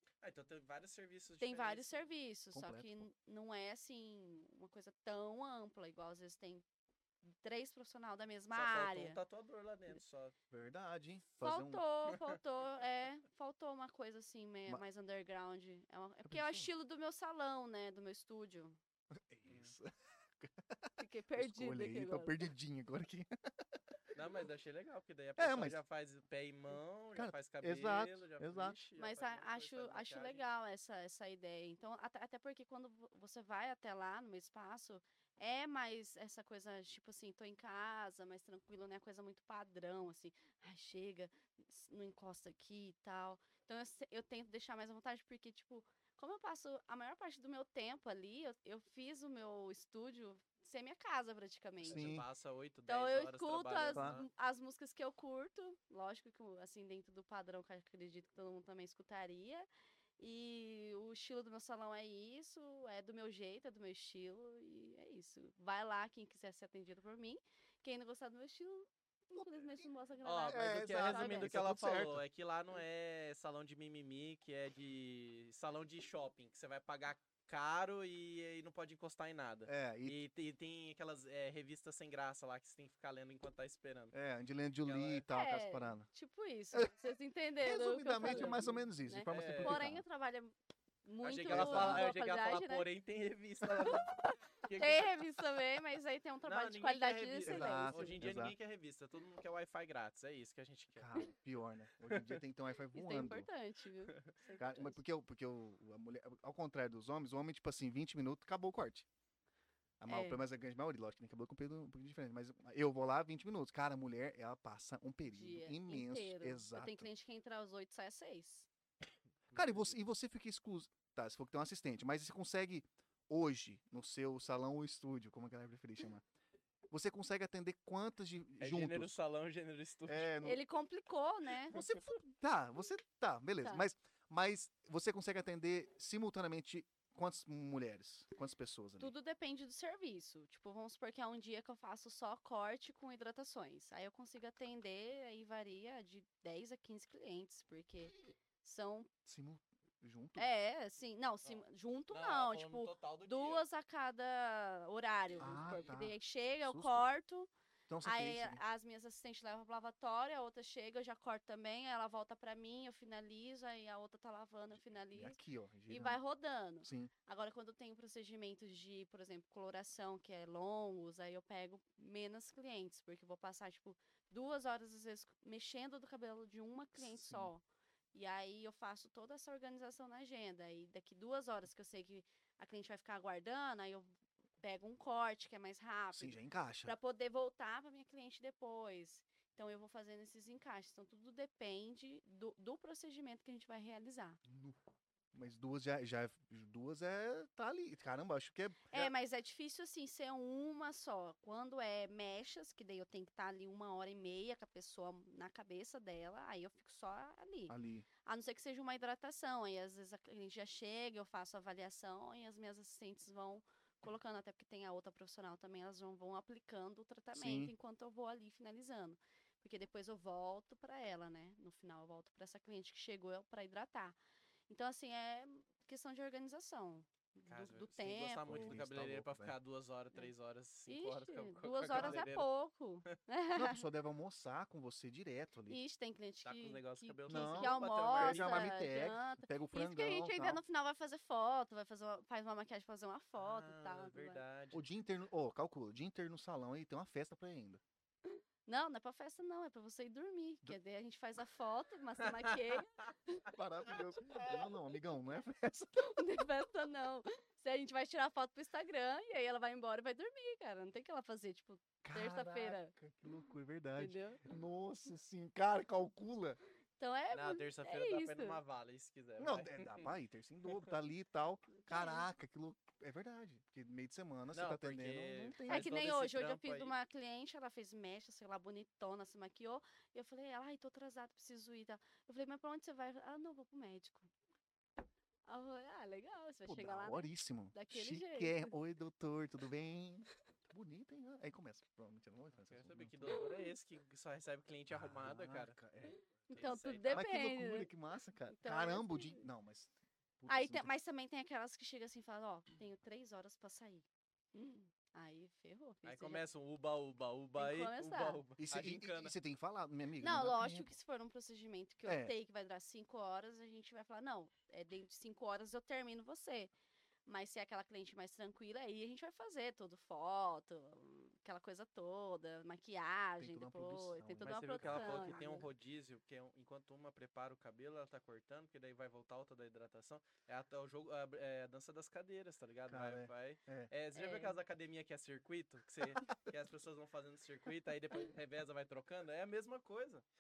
Ah, então tem vários serviços Tem vários diferentes. serviços, só Completo, que pô. n- não é assim uma coisa tão ampla, igual às vezes tem três profissionais da mesma Só faltou um área. tatuador lá dentro, só. Verdade, hein? Fazer um- Faltou, faltou, é, faltou uma coisa assim, me- Ma- mais underground. É, uma- é porque é o pensou? estilo do meu salão, né, do meu estúdio. Hum. Isso. Fiquei Escolha perdida aqui aí, tô agora. perdidinho agora aqui. Não, mas eu achei legal, porque daí a pessoa É, mas- já faz pé e mão, já Cara, faz cabelo, exato, já exato. Ixi, já Mas faz a- um monte de acho, coisa, faz acho maquiagem. legal essa, essa ideia. Então, até, até porque quando vo- você vai até lá no meu espaço, é mais essa coisa, tipo assim, tô em casa, mais tranquilo, não é coisa muito padrão, assim, ai, chega, s- não encosta aqui e tal. Então eu, se- eu tento deixar mais à vontade, porque, tipo, como eu passo a maior parte do meu tempo ali, eu, eu fiz o meu estúdio ser minha casa praticamente. Você Sim. Tá. passa 8, 10 Então eu horas escuto as, trabalhando né? lá. mu- as músicas que eu curto, lógico que eu, assim, dentro do padrão que eu acredito que todo mundo também escutaria. E o estilo do meu salão é isso, é do meu jeito, é do meu estilo, e é isso. Vai lá quem quiser ser atendido por mim. Quem não gostar do meu estilo, infelizmente não posso Ó, agradar. mas É, o que exato, resumindo o tá que ela tudo certo. falou é que lá não é salão de mimimi, que é de salão de shopping, que você vai pagar caro e, e não pode encostar em nada. É, e, E, te- tem aquelas é, revistas sem graça lá que você tem que ficar lendo enquanto tá esperando. é Angelina Jolie e tal, aquelas É, paradas. Tipo isso, vocês entenderam. o que eu Resumidamente, é falei. mais ou menos isso. né? De forma É. simplificada. Porém, eu trabalho muito achei que ela boa fala, boa eu achei que ela fala, qualidade, né? porém tem revista lá. Que- Tem revista também, mas aí tem um trabalho de ninguém quer qualidade né? de revista. Exato. excelência. Hoje em dia Exato. ninguém quer revista, todo mundo quer Wi-Fi grátis, é isso que a gente quer. Cara, pior, né? Hoje em dia tem que ter um Wi-Fi Isso é voando. importante, viu? Isso é Cara, mas importante. porque, o- porque o, a mulher, ao contrário dos homens, o homem, tipo assim, 20 minutos, acabou o corte. A maior, É. pelo menos a grande maioria, lógico, que tem cabelo comprido um pouquinho diferente. Mas eu vou lá 20 minutos. Cara, a mulher, ela passa um período dia imenso. inteiro. Eu Exato. tenho cliente que entra às 8 e sai às 6. Cara, e você, e você fica exclusivo. Tá, se for que tem um assistente, mas você consegue hoje, no seu salão ou estúdio, como a galera preferir chamar, você consegue atender quantas de, É gênero juntos? salão, gênero estúdio. É, não- Ele complicou, né? Você fu- tá, você tá, beleza. Tá. Mas, mas você consegue atender simultaneamente quantas mulheres, quantas pessoas ali? Tudo depende do serviço. Tipo, vamos supor que é um dia que eu faço só corte com hidratações. Aí eu consigo atender, aí varia de 10 a 15 clientes, porque são. Simu- junto? É, assim, não, sim, junto ela não, falou no tipo, total do dia. duas a cada horário. vamos Ah, supor, porque tá. daí chega, eu Susto. corto, Então você Aí tem isso, né? as minhas assistentes levam pro lavatório, a outra chega, eu já corto também, aí ela volta pra mim, eu finalizo, aí a outra tá lavando, eu E finalizo. É aqui, ó. E girando. vai rodando. Sim. Agora, quando tem procedimentos de, por exemplo, coloração, que é longos, aí eu pego menos clientes, porque eu vou passar, tipo, duas horas, às vezes, mexendo do cabelo de uma cliente Sim. só. E aí eu faço toda essa organização na agenda. E daqui duas horas que eu sei que a cliente vai ficar aguardando, aí eu pego um corte que é mais rápido Sim, já encaixa. para poder voltar para minha cliente depois. Então eu vou fazendo esses encaixes. Então tudo depende do, do procedimento que a gente vai realizar. Nu. Mas duas já, já. Duas é. Tá ali. Caramba, acho que é. É, mas é difícil assim ser uma só. Quando é mechas, que daí eu tenho que estar ali uma hora e meia com a pessoa na cabeça dela, aí eu fico só ali. Ali. A não ser que seja uma hidratação. Aí às vezes a cliente já chega, eu faço a avaliação e as minhas assistentes vão colocando, até porque tem a outra profissional também, elas vão, vão aplicando o tratamento Sim. enquanto eu vou ali finalizando. Porque depois eu volto para ela, né? No final eu volto para essa cliente que chegou para hidratar. Então, assim, é questão de organização. do- Cara, do velho, você tem que gostar muito Isso, do tá cabeleireiro pra louco, ficar duas horas, três horas, cinco horas. Ixi, com a- com a duas horas é cabeleireira. pouco. Não, a pessoa deve almoçar com você direto ali. Ixi, tem cliente Tá com que, os negócios que, do cabelo que, todo que bateu, um vai almoça, pegar é uma marmitex, janta. Pega o Por isso que a frangão. gente ainda tal. no final vai fazer foto, vai fazer uma, faz uma maquiagem pra fazer uma foto e tal. Ah, tudo mais. verdade. O dia inteiro. Ô, calcula. O dia inteiro no salão aí tem uma festa pra ele ainda. Não, não é pra festa, não, é pra você ir dormir. Porque daí a gente faz a foto, mas você maqueia. Maravilhoso. Não, não, amigão, não é Não é festa, não. Se a gente vai tirar foto pro Instagram e aí ela vai embora e vai dormir, cara. Não tem o que ela fazer, tipo, Terça-feira. Caraca, Que loucura, é verdade. entendeu? Nossa, sim, cara, calcula. Então é. Na terça-feira dá é pra ir isso. numa vala, se quiser. Não, vai. é, dá pra ir, terça em dobro, tá ali e tal. Caraca, que louco. É verdade. Porque meio de semana você Não, tá atendendo. porque Não tem. É faz que todo nem esse hoje. Hoje eu trampo fiz aí. uma cliente, ela fez mecha, sei lá, bonitona, se maquiou. E eu falei, ai, tô atrasada, preciso ir. tá? Eu falei, mas pra onde você vai? Ela, ah, não, vou pro médico. Aí eu falei, ah, legal, você vai Pô, chegar lá. daoríssimo. daquele Chique jeito. é. Oi, doutor, tudo bem? Tá bonita, hein? Aí começa. Pronto, mentira, não vou fazer Quero isso, saber não. que doutor é esse que só recebe cliente arrumada, cara. Ah, Caraca, é. Então isso aí tudo tá- Mas que depende. né? loucura, que massa, cara. Então, Caramba, o assim- dia. Não, mas Putz, Aí não tem- tem- mas também tem aquelas que chegam assim e falam, ó, tenho três horas pra sair. Hum, aí ferrou. Aí você já- começa um uba, uba, uba Tem aí, que uba, começar. uba. E a gincana. você tem que falar, minha amiga. Não, dá lógico tempo. que se for um procedimento que eu É. tenho, que vai durar cinco horas, a gente vai falar, não, é dentro de cinco horas eu termino você. Mas se é aquela cliente mais tranquila, aí a gente vai fazer tudo, foto, aquela coisa toda, maquiagem toda uma depois, produção, tem né? toda Mas uma você viu que ela falou que tem um entendeu? rodízio, que é um- enquanto uma prepara o cabelo, ela tá cortando, que daí vai voltar a outra da hidratação. É até o jogo, a, é a dança das cadeiras, tá ligado? Cara, vai, é. vai. É. É, você já viu É. aquelas academias que é circuito? Que, você- que as pessoas vão fazendo circuito, aí depois reveza, vai trocando? É a mesma coisa.